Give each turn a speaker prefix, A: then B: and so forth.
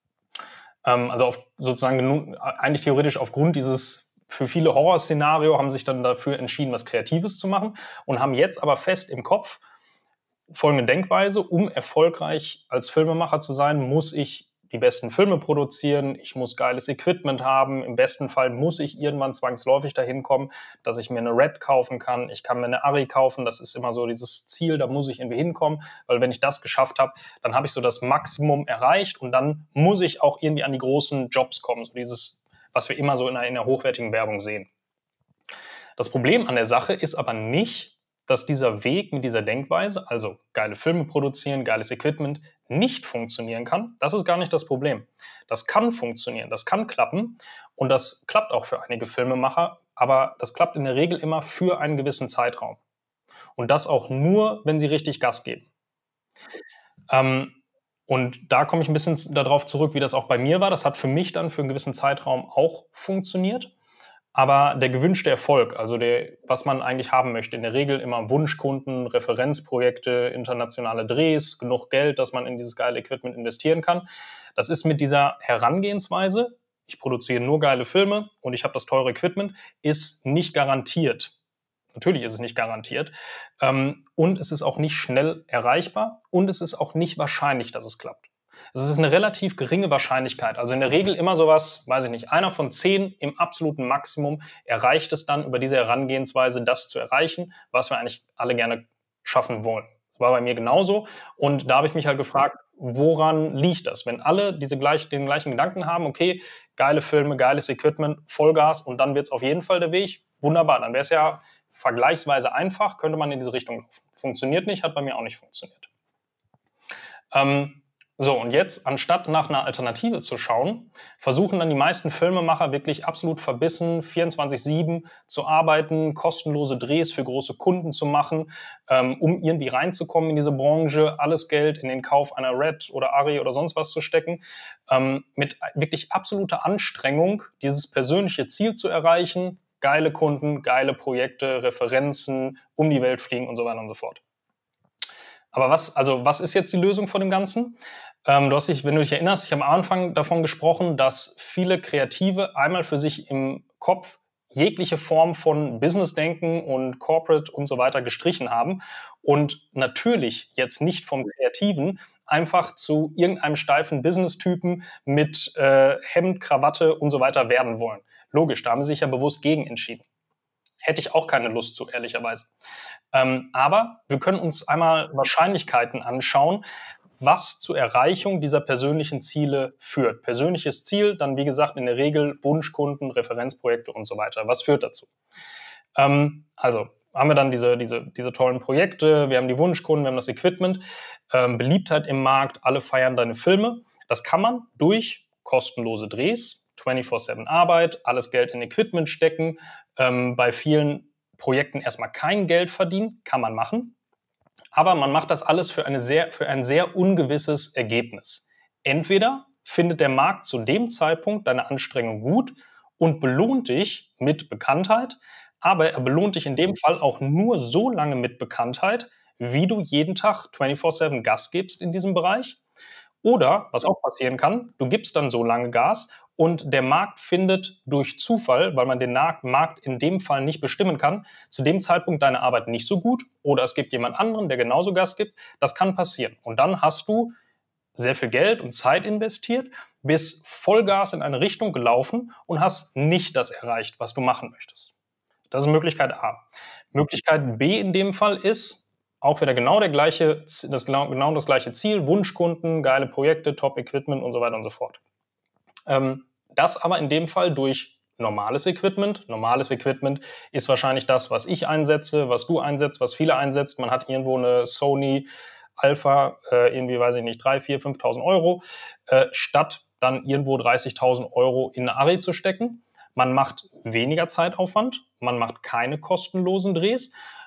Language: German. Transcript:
A: Ähm, also auf, sozusagen eigentlich theoretisch aufgrund dieses für viele Horrorszenario haben sich dann dafür entschieden, was Kreatives zu machen und haben jetzt aber fest im Kopf folgende Denkweise, um erfolgreich als Filmemacher zu sein, muss ich die besten Filme produzieren, ich muss geiles Equipment haben, im besten Fall muss ich irgendwann zwangsläufig dahin kommen, dass ich mir eine Red kaufen kann, ich kann mir eine Ari kaufen, das ist immer so dieses Ziel, da muss ich irgendwie hinkommen, weil wenn ich das geschafft habe, dann habe ich so das Maximum erreicht und dann muss ich auch irgendwie an die großen Jobs kommen, so dieses was wir immer so in einer, in einer hochwertigen Werbung sehen. Das Problem an der Sache ist aber nicht, dass dieser Weg mit dieser Denkweise, also geile Filme produzieren, geiles Equipment, nicht funktionieren kann. Das ist gar nicht das Problem. Das kann funktionieren, das kann klappen und das klappt auch für einige Filmemacher, aber das klappt in der Regel immer für einen gewissen Zeitraum. Und das auch nur, wenn sie richtig Gas geben. Ähm, Und da komme ich ein bisschen darauf zurück, wie das auch bei mir war. Das hat für mich dann für einen gewissen Zeitraum auch funktioniert. Aber der gewünschte Erfolg, also der, was man eigentlich haben möchte, in der Regel immer Wunschkunden, Referenzprojekte, internationale Drehs, genug Geld, dass man in dieses geile Equipment investieren kann. Das ist mit dieser Herangehensweise, ich produziere nur geile Filme und ich habe das teure Equipment, ist nicht garantiert. Natürlich ist es nicht garantiert. Ähm, und es ist auch nicht schnell erreichbar und es ist auch nicht wahrscheinlich, dass es klappt. Es ist eine relativ geringe Wahrscheinlichkeit. Also in der Regel immer sowas, weiß ich nicht, einer von zehn im absoluten Maximum erreicht es dann über diese Herangehensweise, das zu erreichen, was wir eigentlich alle gerne schaffen wollen. War bei mir genauso. Und da habe ich mich halt gefragt, woran liegt das? Wenn alle diese gleich, den gleichen Gedanken haben, okay, geile Filme, geiles Equipment, Vollgas und dann wird es auf jeden Fall der Weg, wunderbar, dann wäre es ja vergleichsweise einfach, könnte man in diese Richtung laufen. Funktioniert nicht, hat bei mir auch nicht funktioniert. Ähm, so, und jetzt, anstatt nach einer Alternative zu schauen, versuchen dann die meisten Filmemacher wirklich absolut verbissen, 24-7 zu arbeiten, kostenlose Drehs für große Kunden zu machen, ähm, um irgendwie reinzukommen in diese Branche, alles Geld in den Kauf einer Red oder Ari oder sonst was zu stecken, ähm, mit wirklich absoluter Anstrengung, dieses persönliche Ziel zu erreichen, geile Kunden, geile Projekte, Referenzen, um die Welt fliegen und so weiter und so fort. Aber was, also was ist jetzt die Lösung von dem Ganzen? Ähm, du hast dich, wenn du dich erinnerst, ich habe am Anfang davon gesprochen, dass viele Kreative einmal für sich im Kopf jegliche Form von Businessdenken und Corporate und so weiter gestrichen haben und natürlich jetzt nicht vom Kreativen einfach zu irgendeinem steifen Business-Typen mit äh, Hemd, Krawatte und so weiter werden wollen. Logisch, da haben sie sich ja bewusst gegen entschieden. Hätte ich auch keine Lust zu, ehrlicherweise. Ähm, aber wir können uns einmal Wahrscheinlichkeiten anschauen, was zur Erreichung dieser persönlichen Ziele führt. Persönliches Ziel, dann wie gesagt in der Regel Wunschkunden, Referenzprojekte und so weiter. Was führt dazu? Ähm, also haben wir dann diese, diese, diese tollen Projekte, wir haben die Wunschkunden, wir haben das Equipment, ähm, Beliebtheit im Markt, alle feiern deine Filme. Das kann man durch kostenlose Drehs, 24-7 Arbeit, alles Geld in Equipment stecken, ähm, bei vielen Projekten erstmal kein Geld verdienen, kann man machen. Aber man macht das alles für, eine sehr, für ein sehr ungewisses Ergebnis. Entweder findet der Markt zu dem Zeitpunkt deine Anstrengung gut und belohnt dich mit Bekanntheit, aber er belohnt dich in dem Fall auch nur so lange mit Bekanntheit, wie du jeden Tag 24/7 Gas gibst in diesem Bereich. Oder, was auch passieren kann, du gibst dann so lange Gas und der Markt findet durch Zufall, weil man den Markt in dem Fall nicht bestimmen kann, zu dem Zeitpunkt deine Arbeit nicht so gut oder es gibt jemand anderen, der genauso Gas gibt. Das kann passieren. Und dann hast du sehr viel Geld und Zeit investiert, bist Vollgas in eine Richtung gelaufen und hast nicht das erreicht, was du machen möchtest. Das ist Möglichkeit A. Möglichkeit B in dem Fall ist, auch wieder genau der gleiche, das, genau das gleiche Ziel, Wunschkunden, geile Projekte, Top-Equipment und so weiter und so fort. Ähm, das aber in dem Fall durch normales Equipment. Normales Equipment ist wahrscheinlich das, was ich einsetze, was du einsetzt, was viele einsetzt. Man hat irgendwo eine Sony Alpha, äh, irgendwie weiß ich nicht, 3, 4, 5.000 Euro, äh, statt dann irgendwo 30.000 Euro in eine Array zu stecken. Man macht weniger Zeitaufwand, man macht keine kostenlosen Drehs,